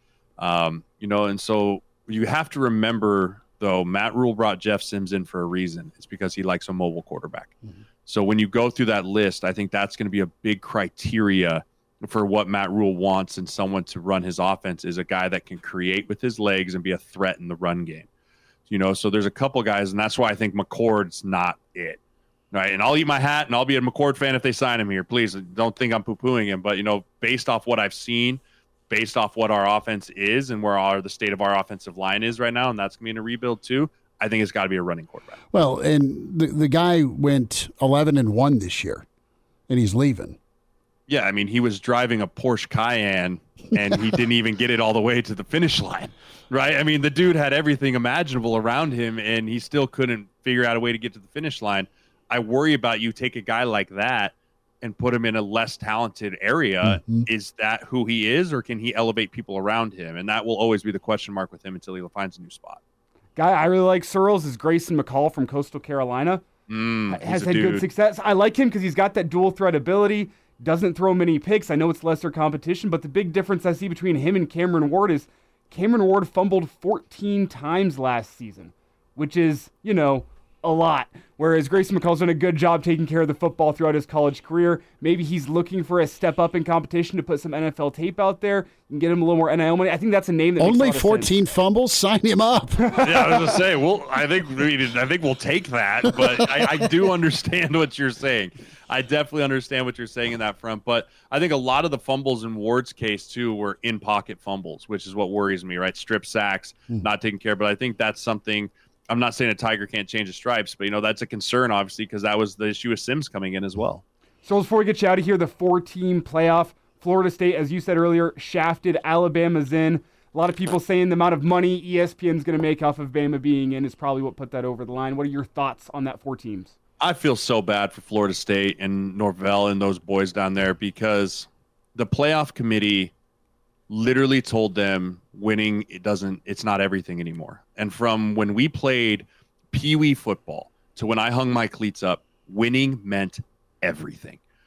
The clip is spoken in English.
Um, you know, and so you have to remember though, Matt Rhule brought Jeff Sims in for a reason. It's because he likes a mobile quarterback. Mm-hmm. So when you go through that list, I think that's going to be a big criteria for what Matt Rhule wants and someone to run his offense is a guy that can create with his legs and be a threat in the run game. You know, so there's a couple guys, and that's why I think McCord's not it. Right. And I'll eat my hat and I'll be a McCord fan if they sign him here. Please don't think I'm poo pooing him. But, you know, based off what I've seen, based off what our offense is and where our the state of our offensive line is right now, and that's gonna be in a rebuild too. I think it's got to be a running quarterback. Well, and the the guy went eleven and one this year, and he's leaving. Yeah, I mean, he was driving a Porsche Cayenne and he didn't even get it all the way to the finish line, right? I mean, the dude had everything imaginable around him and he still couldn't figure out a way to get to the finish line. I worry about you take a guy like that and put him in a less talented area. Mm-hmm. Is that who he is, or can he elevate people around him? And that will always be the question mark with him until he finds a new spot. Guy I really like Sirles is Grayson McCall from Coastal Carolina. Mm, has had dude. good success. I like him because he's got that dual threat ability. Doesn't throw many picks. I know it's lesser competition, but the big difference I see between him and Cameron Ward is Cameron Ward fumbled 14 times last season, which is, you know, a lot. Whereas Grayson McCall's done a good job taking care of the football throughout his college career. Maybe he's looking for a step up in competition to put some NFL tape out there and get him a little more NIL money. I think that's a name that only 14 fumbles. Sign him up. yeah, I was gonna say. Well, I think I think we'll take that, but I, I do understand what you're saying. I definitely understand what you're saying in that front, but I think a lot of the fumbles in Ward's case too were in pocket fumbles, which is what worries me. Right, strip sacks, mm. not taking care. But I think that's something I'm not saying a tiger can't change his stripes, but you know that's a concern, obviously, because that was the issue with Sims coming in as well. So before we get you out of here, the four-team playoff, Florida State, as you said earlier, shafted. Alabama's in. A lot of people saying the amount of money ESPN's going to make off of Bama being in is probably what put that over the line. What are your thoughts on that four teams? I feel so bad for Florida State and Norvell and those boys down there because the playoff committee literally told them winning it doesn't it's not everything anymore. And from when we played pee wee football to when I hung my cleats up, winning meant everything.